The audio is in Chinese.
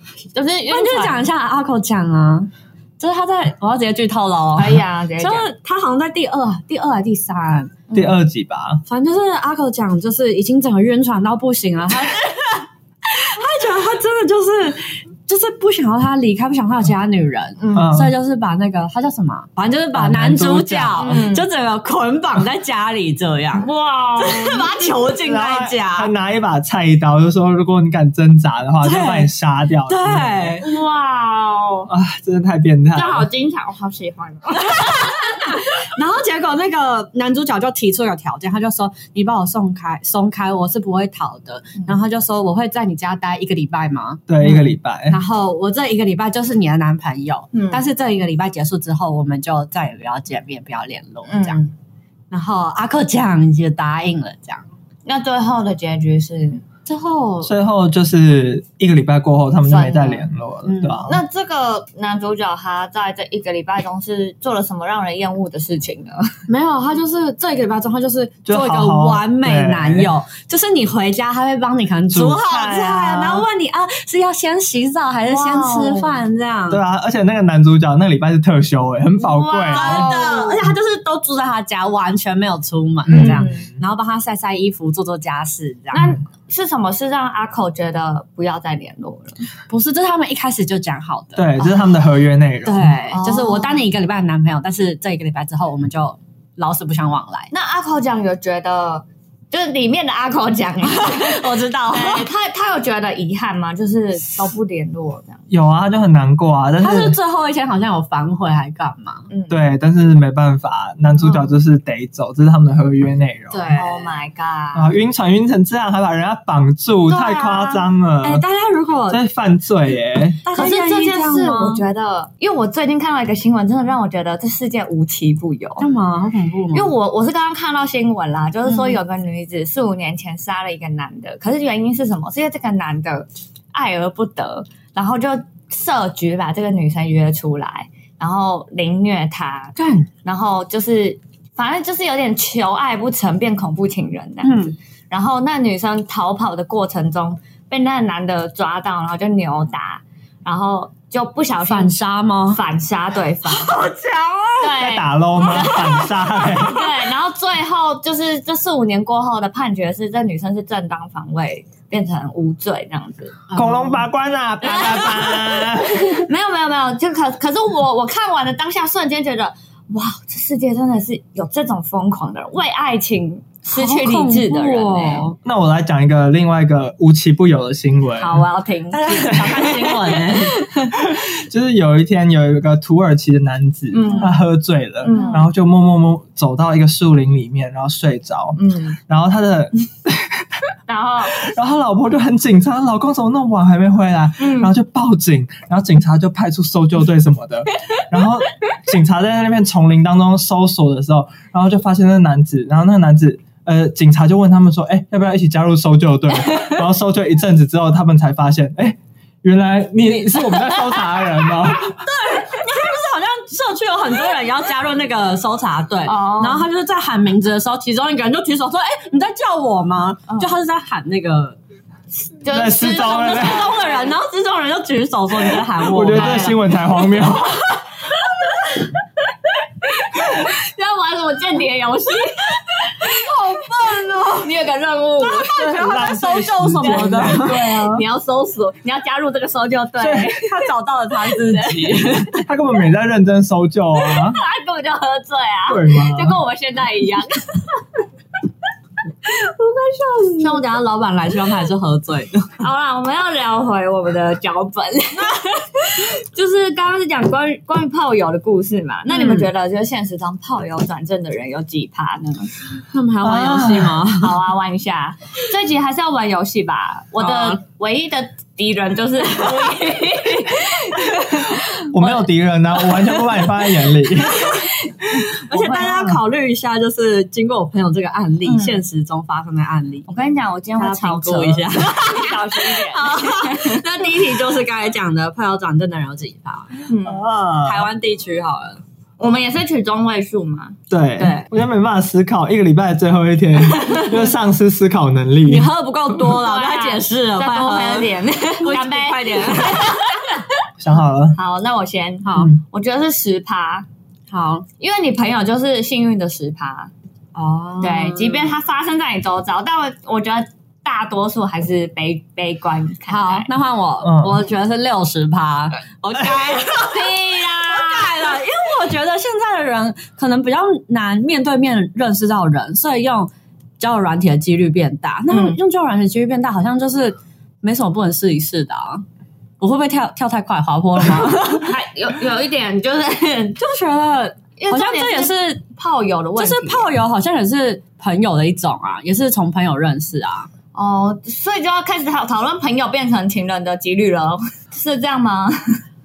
就是晕那就讲船一下阿寇讲啊，就是他在我要直接剧透喽，可以啊，直接就讲。是他好像在第二、第二还是第三，啊第二集吧，反正就是阿寇讲，就是已经整个晕船到不行了，他 他觉得他真的就是就是不想要他离开，不想要他有其他女人。嗯嗯，所以就是把那个他叫什么，啊反正就是把把男男主主角角嗯就整个捆绑在家里这样，哇，哦就 把他囚禁然后在还还家。拿一把菜刀，就说如果你敢挣扎的话，就对把你杀掉。嗯对，哇哦，啊，真的太变态这好了。精彩，我好喜欢哦。然后结果那个男主角就提出一个条件，他就说：“你把我送开，松开，我是不会逃的。嗯然后他就说：“我会在你家待一个礼拜吗？对，一个礼拜然后我这一个礼拜就是你的男朋友，嗯但是这一个礼拜结束之后，我们就再也不要见面，不要联络这样。嗯，然后阿克讲也答应了，这样那最后的结局是，之后最后就是一个礼拜过后，他们就没再联络了，嗯对吧？那这个男主角他在这一个礼拜中是做了什么让人厌恶的事情呢？没有，他就是这一个礼拜之后，他就是就做一个好好完美男友，就是你回家他会帮你可能煮煮好菜啊菜，然后问你啊是要先洗澡还是先吃饭这样。对啊，而且那个男主角那个礼拜是特休、欸，很宝贵、哇真的，而且他就是都住在他家，完全没有出门嗯这样，然后帮他晒晒衣服、做做家事这样。那是什么是让阿口觉得不要再联络了？不是，这是他们一开始就讲好的。对，这是他们的合约内容。对，就是我当你一个礼拜的男朋友，但是这一个礼拜之后，我们就老死不相往来。那阿口讲有觉得，就是里面的阿口讲，我知道，对他他有觉得遗憾吗？就是都不联络这样。有啊，他就很难过啊，但他是是最后一天好像有反悔还干嘛？嗯，。对，但是没办法，男主角嗯就是得走，这是他们的合约内容。对 Oh my god！啊，晕船晕成这样，还把人家绑住，对啊太夸张了，哎，大家如果这是犯罪耶、大家可是这件事，我得觉得，因为我最近看到一个新闻，真的让我觉得这世界无奇不有。干嘛好恐怖吗？哦因为我我是刚刚看到新闻啦，就是说有个女子四五年前杀了一个男的，可是原因是什么？是因为这个男的爱而不得，然后就设局把这个女生约出来，然后凌虐她，干，然后就是反正就是有点求爱不成变恐怖情人这样子。嗯，然后那女生逃跑的过程中被那个男的抓到，然后就扭打，然后就不小心反杀吗？反杀对方，好强啊！在对打捞吗？反杀、 欸，对，然后最后就是这四五年过后的判决是，这女生是正当防卫变成无罪这样子。恐龙把关啊，叭叭叭！没有没有没有，就可可是我我看完了当下瞬间觉得，哇，这世界真的是有这种疯狂的人，为爱情失去理智的人、好恐欸怖。哦那我来讲一个另外一个无奇不有的新闻。好，我啊要听。大家一直想看新闻哎、欸就是有一天有一个土耳其的男子，嗯他喝醉了，嗯然后就默默默走到一个树林里面，然后睡着，嗯，然后他的，然后然后他老婆就很紧张，老公怎么那么晚还没回来？嗯然后就报警，然后警察就派出搜救队什么 的，然后警察在那边丛林当中搜索的时候，然后就发现那个男子，然后那个男子。呃，警察就问他们说：“哎、要不要一起加入搜救队？” 然后搜救一阵子之后，他们才发现，哎、原来你是我们在搜查的人哦。 就是好像社区有很多人也要加入那个搜查队，哦然后他就是在喊名字的时候，其中一个人就举手说：“哎、你在叫我吗？”嗯就他是在喊那个就在是失踪失了对踪的人，然后失踪人就举手说：“你在喊我我吗？”觉得这个新闻才荒 谬。在玩什么间谍游戏？好笨哦！你有个任务，对他在搜救什么的，对啊，你要搜索，你要加入这个搜救队，他找到了他自己。他根本没在认真搜救啊， 他根本就喝醉啊，对 吗？就跟我们现在一样。那我等下老板来，希望他还是喝醉的。 好啦，我们要聊回我们的脚本， 就是刚刚是讲关于关于炮友的故事嘛。那你们觉得，就是现实中炮友转正的人有几趴呢？他们还玩游戏吗？好啊，玩一下，这集还是要玩游戏吧。我好的唯一的敌人就是故意我没有敌人啊，我完全不把你放在眼里。而且大家要考虑一下，就是经过我朋友这个案例，啊嗯现实中发生的案例， 我跟你讲，我今天会大家超评车估一下，。 你小心一点。那第一题就是刚才讲的，朋友转正的人有几趴？嗯，台啊，湾地区好了，我们也是取中位数嘛。对对，我现在没办法思考，一个礼拜的最后一天就丧失思考能你力。喝的不够多 了，我对啊刚才解释了，再快多喝喝一，点，干杯！快点。 想好了，好，那我先好嗯，我觉得是十趴，好因为你朋友就是幸运的十趴。哦对，即便它发生在你周遭，但我我觉得大多数还是悲悲观看好待。，那换我，嗯我觉得是六十趴，我该屁啦！改了，因为我觉得现在的人可能比较难面对面认识到人，所以用交友软体的几率变大。那嗯用交友软体的几率变大，好像就是没什么不能试一试的啊。我会不会跳跳太快滑坡了吗？ 还有有一点就是，就觉得因好为像这也也是，炮友的就问题，啊是炮友好像也是朋友的一种啊，也是从朋友认识啊。哦，所以就要开始讨讨论朋友变成情人的几率了， 是这样吗？